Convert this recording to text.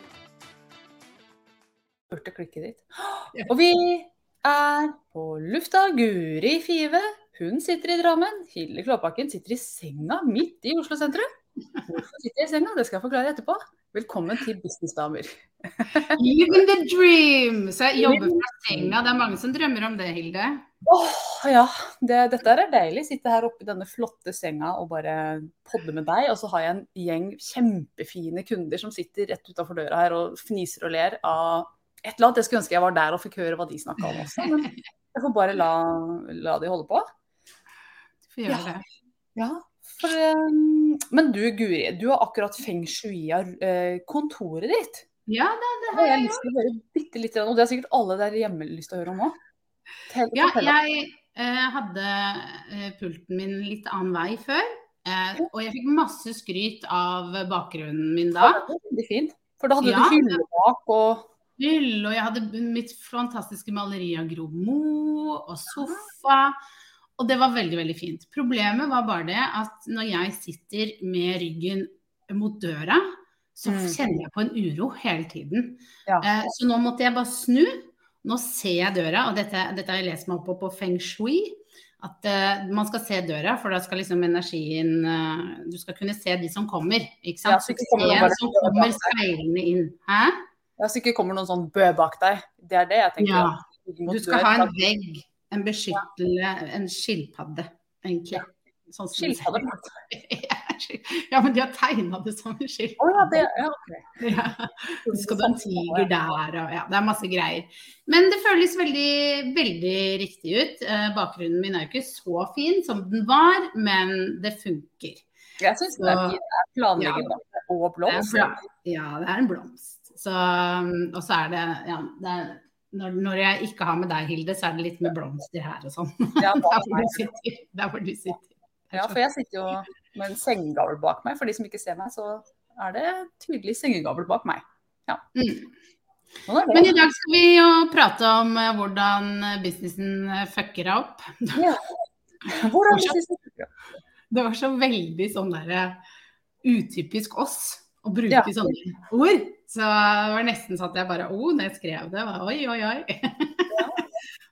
Hørte klikket ditt. Og vi er på lufta. Guri Five, hun sitter i Drammen. Hilde Klåbakken sitter i senga midt i Oslo sentrum. Hvorfor sitter jeg i senga? Det skal jeg forklare etterpå. Velkommen til Businessdamer. Living the dream! Så jeg jobber fra senga. Det er mange som drømmer om det, Hilde. Åh, ja. Det, dette er deilig. Sitte her oppe i denne flotte senga og bare podde med deg. Og så har jeg en gjeng kjempefine kunder som sitter rett utafor døra her og fniser og ler av et eller annet. Jeg skulle ønske jeg var der og fikk høre hva de snakka om også. Men jeg får bare la, la de holde på. Du får gjøre det. Ja, for, um, men du Guri, du har akkurat feng shuia uh, kontoret ditt. Ja, det, det har jeg jeg lyst til å høre bitte litt og det har sikkert alle der hjemme lyst til å høre om òg. Ja, jeg eh, hadde eh, pulten min litt annen vei før. Eh, og jeg fikk masse skryt av bakgrunnen min da. det var veldig fint. For da hadde Ja. du hylle bak og Hylle, og jeg hadde mitt fantastiske maleri av Gro Mo og sofa. Og det var veldig, veldig fint. Problemet var bare det at når jeg sitter med ryggen mot døra, så Mm. kjenner jeg på en uro hele tiden. Ja. Eh, så nå måtte jeg bare snu. Nå ser jeg døra, og dette, dette har jeg lest meg opp på på feng shui. At eh, man skal se døra, for da skal liksom energien eh, Du skal kunne se de som kommer. Ikke Ja, sant? så ikke kommer noen som kommer speilende inn. Hæ? ja, så ikke kommer noen sånn bø bak deg. Det er det jeg tenker. Ja. Du skal ha en vegg, en beskyttende en skilpadde, egentlig. Sånn Skilpadde? Ja, men de har tegna det som en Å Oh, ja, det ja, ok. Ja. Skal du ha en tiger der og ja, det er masse greier. Men det føles veldig, veldig riktig ut. Eh, bakgrunnen min er jo ikke så fin som den var, men det funker. Jeg syns det er planlegging Ja. og blomst. Ja, det er en blomst. Så, um, og så er det, ja, det er, når, når jeg ikke har med deg, Hilde, så er det litt med blomster her og sånn. Ja, Der hvor du sitter. Der hvor du sitter. Ja, for jeg sitter jo med en sengegavl bak meg. For de som ikke ser meg, så er det tydelig sengegavl bak meg. Mm. Sånn Men i dag skal vi jo prate om eh, hvordan businessen eh, fucker deg opp. Hvordan synes du? Det var så veldig sånn derre utypisk oss å bruke Ja. sånne ord. Så det var nesten sånn at jeg bare Å, når jeg skrev det, var oi, oi, oi.